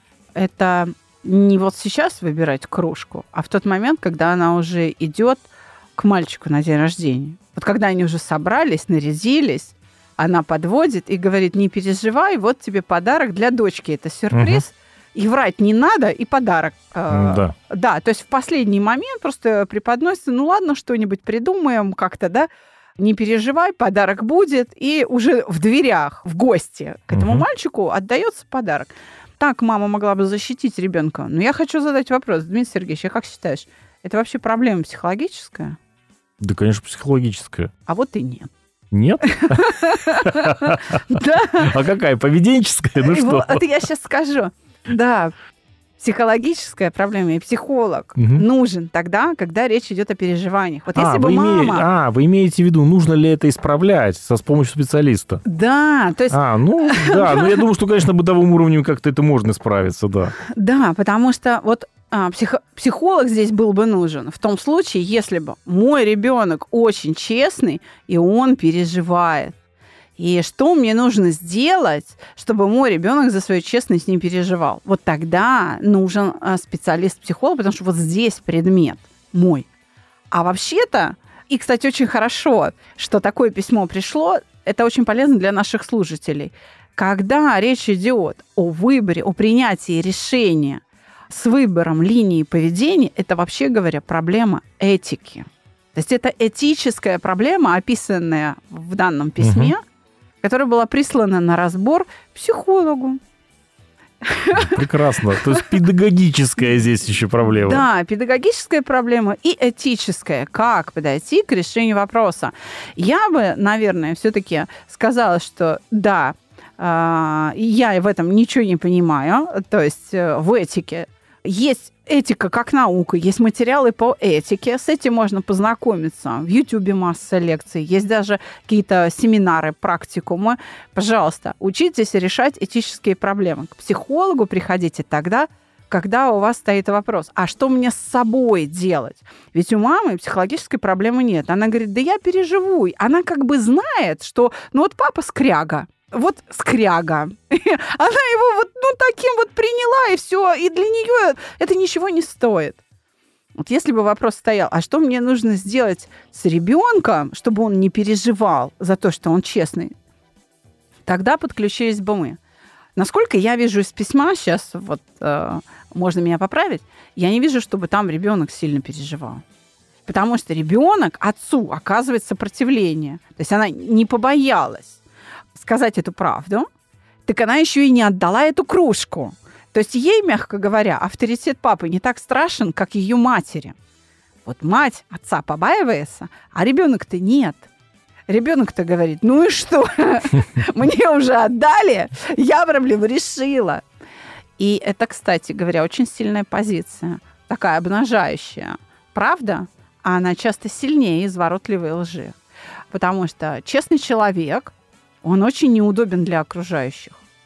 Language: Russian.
Это не вот сейчас выбирать кружку, а в тот момент, когда она уже идет к мальчику на день рождения. Вот когда они уже собрались, нарядились, она подводит и говорит, не переживай, вот тебе подарок для дочки, это сюрприз. И врать не надо, и подарок. э, Да. Да, то есть в последний момент просто преподносится, ну ладно, что-нибудь придумаем как-то, да, не переживай, подарок будет, и уже в дверях, в гости к этому Мгм. мальчику отдается подарок. Так мама могла бы защитить ребенка. Но я хочу задать вопрос, Дмитрий Сергеевич, а как считаешь, это вообще проблема психологическая? Да, конечно, психологическая. А вот и нет. Нет? Да, А какая? Поведенческая? Ну что? вот я сейчас скажу. Да, психологическая проблема, и психолог Мгм. нужен тогда, когда речь идет о переживаниях. Вот если А, бы вы име- мама... а, вы имеете в виду, нужно ли это исправлять со, с помощью специалиста? Да, то есть А, ну да, ну я думаю, что, конечно, на бытовом уровне как-то это можно справиться, да. Да, потому что вот а, психо- психолог здесь был бы нужен в том случае, если бы мой ребенок очень честный, и он переживает. И что мне нужно сделать, чтобы мой ребенок за свою честность не переживал? Вот тогда нужен а, специалист-психолог, потому что вот здесь предмет мой. А вообще-то, и, кстати, очень хорошо, что такое письмо пришло, это очень полезно для наших слушателей. Когда речь идет о выборе, о принятии решения с выбором линии поведения, это вообще говоря проблема этики. То есть это этическая проблема, описанная в данном письме, которая была прислана на разбор психологу. Прекрасно. То есть педагогическая здесь еще проблема. Да, педагогическая проблема и этическая. Как подойти к решению вопроса? Я бы, наверное, все-таки сказала, что да, а, я в этом ничего не понимаю. То есть э, в этике есть этика как наука, есть материалы по этике, с этим можно познакомиться. В Ютубе масса лекций, есть даже какие-то семинары, практикумы. Пожалуйста, учитесь решать этические проблемы. К психологу приходите тогда, когда у вас стоит вопрос, а что мне с собой делать? Ведь у мамы психологической проблемы нет. Она говорит, да я переживу. Она как бы знает, что ну вот папа скряга, вот скряга. Она его вот ну таким вот приняла, и все. И для нее это ничего не стоит. Вот если бы вопрос стоял, а что мне нужно сделать с ребенком, чтобы он не переживал за то, что он честный, тогда подключились бы мы. Насколько я вижу из письма, сейчас вот э, можно меня поправить, я не вижу, чтобы там ребенок сильно переживал. Потому что ребенок отцу оказывает сопротивление. То есть она не побоялась сказать эту правду, так она еще и не отдала эту кружку. То есть ей, мягко говоря, авторитет папы не так страшен, как ее матери. Вот мать отца побаивается, а ребенок-то нет. Ребенок-то говорит, ну и что? Мне уже отдали, я проблему решила. И это, кстати говоря, очень сильная позиция, такая обнажающая. Правда? А она часто сильнее изворотливой лжи. Потому что честный человек, он очень неудобен для окружающих.